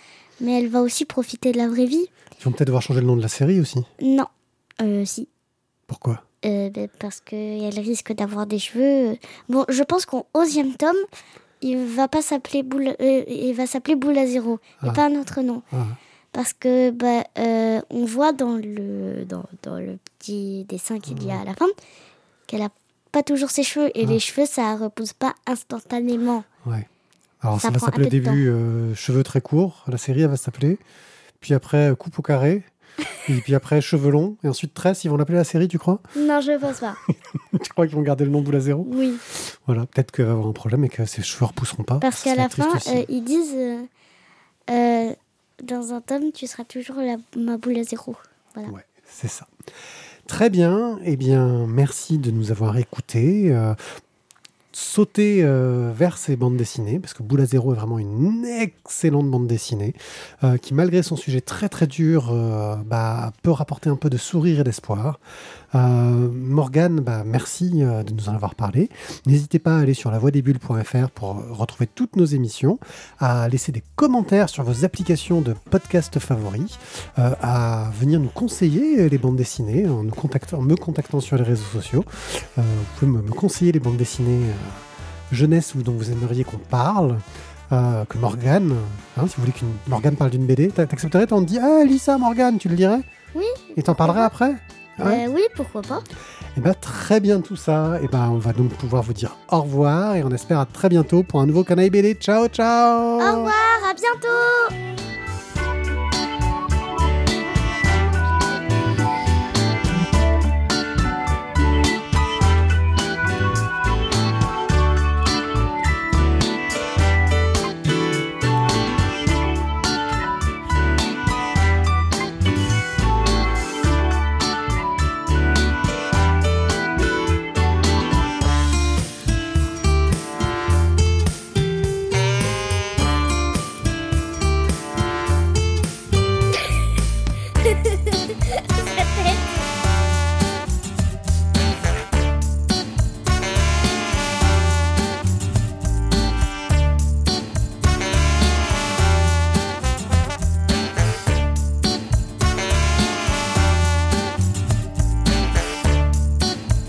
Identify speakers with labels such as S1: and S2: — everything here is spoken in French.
S1: mais elle va aussi profiter de la vraie vie.
S2: Ils vont peut-être devoir changer le nom de la série aussi.
S1: Non. Euh, si.
S2: Pourquoi
S1: Euh, ben, parce qu'elle risque d'avoir des cheveux. euh. Bon, je pense qu'au 11e tome, il va pas s'appeler Boule, euh, il va s'appeler Boule à zéro, et
S2: Ah.
S1: pas un autre nom.
S2: Ah.
S1: Parce que bah, euh, on voit dans le, dans, dans le petit dessin qu'il y a à la fin qu'elle a pas toujours ses cheveux et
S2: Ah.
S1: les cheveux ça repousse pas instantanément.
S2: Ouais. Alors ça,
S1: Ça
S2: va
S1: prend un
S2: s'appeler au
S1: peu de
S2: début euh, cheveux très courts, la série elle va s'appeler, puis après euh, coupe au carré, et puis après cheveux longs, et ensuite tresse, ils vont l'appeler la série, tu crois
S1: Non, je pense pas.
S2: Tu crois qu'ils vont garder le nom boule à zéro
S1: Oui,
S2: Voilà, peut-être qu'elle va avoir un problème et que ses cheveux repousseront pas.
S1: parce
S2: Ce
S1: qu'à
S2: serait
S1: la
S2: triste
S1: fin
S2: aussi.
S1: euh, ils disent euh, euh, dans un tome tu seras toujours la, ma boule à zéro.
S2: Ouais, c'est ça. Très bien. Eh bien, merci de nous avoir écoutés. Euh, sautez euh, vers ces bandes dessinées, parce que Boule à Zéro est vraiment une excellente bande dessinée, euh, qui, malgré son sujet très très dur, euh, bah, peut rapporter un peu de sourire et d'espoir. Euh, Morgane, bah, merci euh, de nous en avoir parlé. N'hésitez pas à aller sur lavoidesbulles.fr pour euh, retrouver toutes nos émissions, à laisser des commentaires sur vos applications de podcasts favoris, euh, à venir nous conseiller euh, les bandes dessinées en, nous contactant, en me contactant sur les réseaux sociaux. Euh, vous pouvez me, me conseiller les bandes dessinées euh, jeunesse ou dont vous aimeriez qu'on parle. euh, que Morgane, hein, si vous voulez qu'une Morgane parle d'une BD, t'a- t'accepterais, t'en dis, ah, lis ça, Morgane, tu le dirais
S1: Oui,
S2: Et t'en parlerais après Ah Ouais.
S1: Euh, oui, pourquoi pas.
S2: et bien Eh ben, très bien tout ça. Et ben on va donc pouvoir vous dire au revoir et on espère à très bientôt pour un nouveau Canaille BD. Ciao ciao
S1: Au revoir, à bientôt.